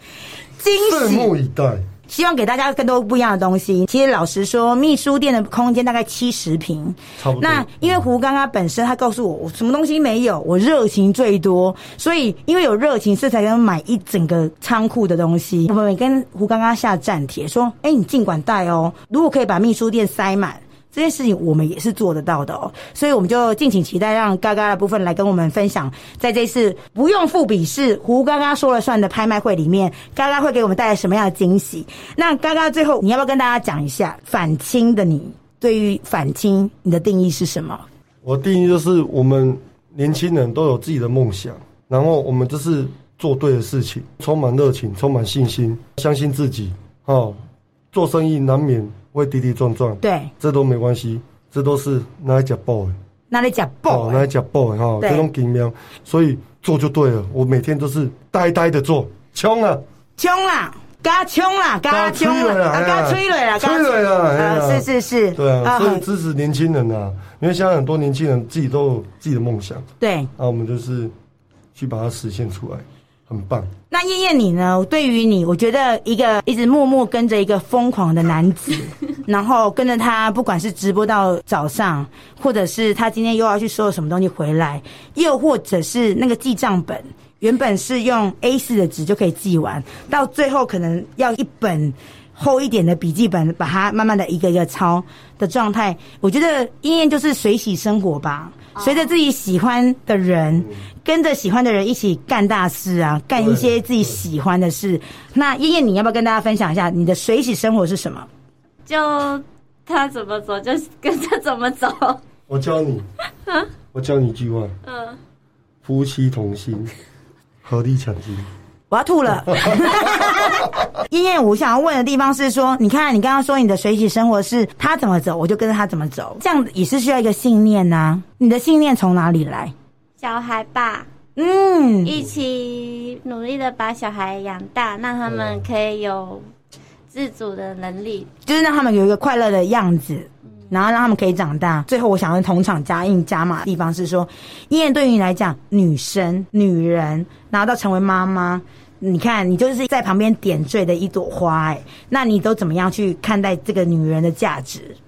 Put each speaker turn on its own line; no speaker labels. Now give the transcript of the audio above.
惊
拭
喜？
目以待。
希望给大家更多不一样的东西。其实老实说，秘书店的空间大概七十平，
差不多
那因为胡刚刚本身他告诉我，我什么东西没有，我热情最多，所以因为有热情，所以才能买一整个仓库的东西。我们也跟胡刚刚下站帖说，哎、你尽管带哦，如果可以把秘书店塞满。这件事情我们也是做得到的哦，所以我们就敬请期待，让嘎嘎的部分来跟我们分享，在这次不用付笔试，胡嘎嘎说了算的拍卖会里面，嘎嘎会给我们带来什么样的惊喜？那嘎嘎最后你要不要跟大家讲一下反清的你对于反清你的定义是什么？
我定义就是我们年轻人都有自己的梦想，然后我们就是做对的事情，充满热情，充满信心，相信自己。哦，做生意难免会跌跌撞撞，
对，
这都没关系，这都是拿来假爆的，
那你讲爆、
哦，拿来假爆的哈，哦
哎对
这种经验，所以做就对了。我每天都是呆呆的做，冲啊！
冲啦！嘎冲啦，嘎冲啦，啊，嘎吹了啦，
吹了啦哎呀
呃，是是是，
对啊，所以
很
支持年轻人啊，因为现在很多年轻人自己都有自己的梦想，
对。
啊那我们就是去把它实现出来，很棒。
那燕燕你呢？对于你，我觉得一个一直默默跟着一个疯狂的男子，然后跟着他，不管是直播到早上，或者是他今天又要去收什么东西回来，又或者是那个记账本。原本是用 A 4的纸就可以记完，到最后可能要一本厚一点的笔记本，把它慢慢的一个一个抄的状态。我觉得燕燕就是随喜生活吧，随着自己喜欢的人，跟着喜欢的人一起干大事啊，干一些自己喜欢的事。那燕燕，你要不要跟大家分享一下你的水洗生活是什么？
就他怎么走就跟着怎么走。
我教你，我教你一句话：
嗯，
夫妻同心，合力抢金。
我要吐了。燕燕，我想要问的地方是说，你看你刚刚说你的水洗生活是他怎么走，我就跟着他怎么走，这样子也是需要一个信念呐、你的信念从哪里来？
小孩吧，
嗯，
一起努力的把小孩养大，让他们可以有自主的能力。
就是让他们有一个快乐的样子，
嗯
然后让他们可以长大。最后，我想要同场加印加码的地方是说，燕燕对于你来讲，女生、女人，然后到成为妈妈，你看你就是在旁边点缀的一朵花、哎，那你都怎么样去看待这个女人的价值？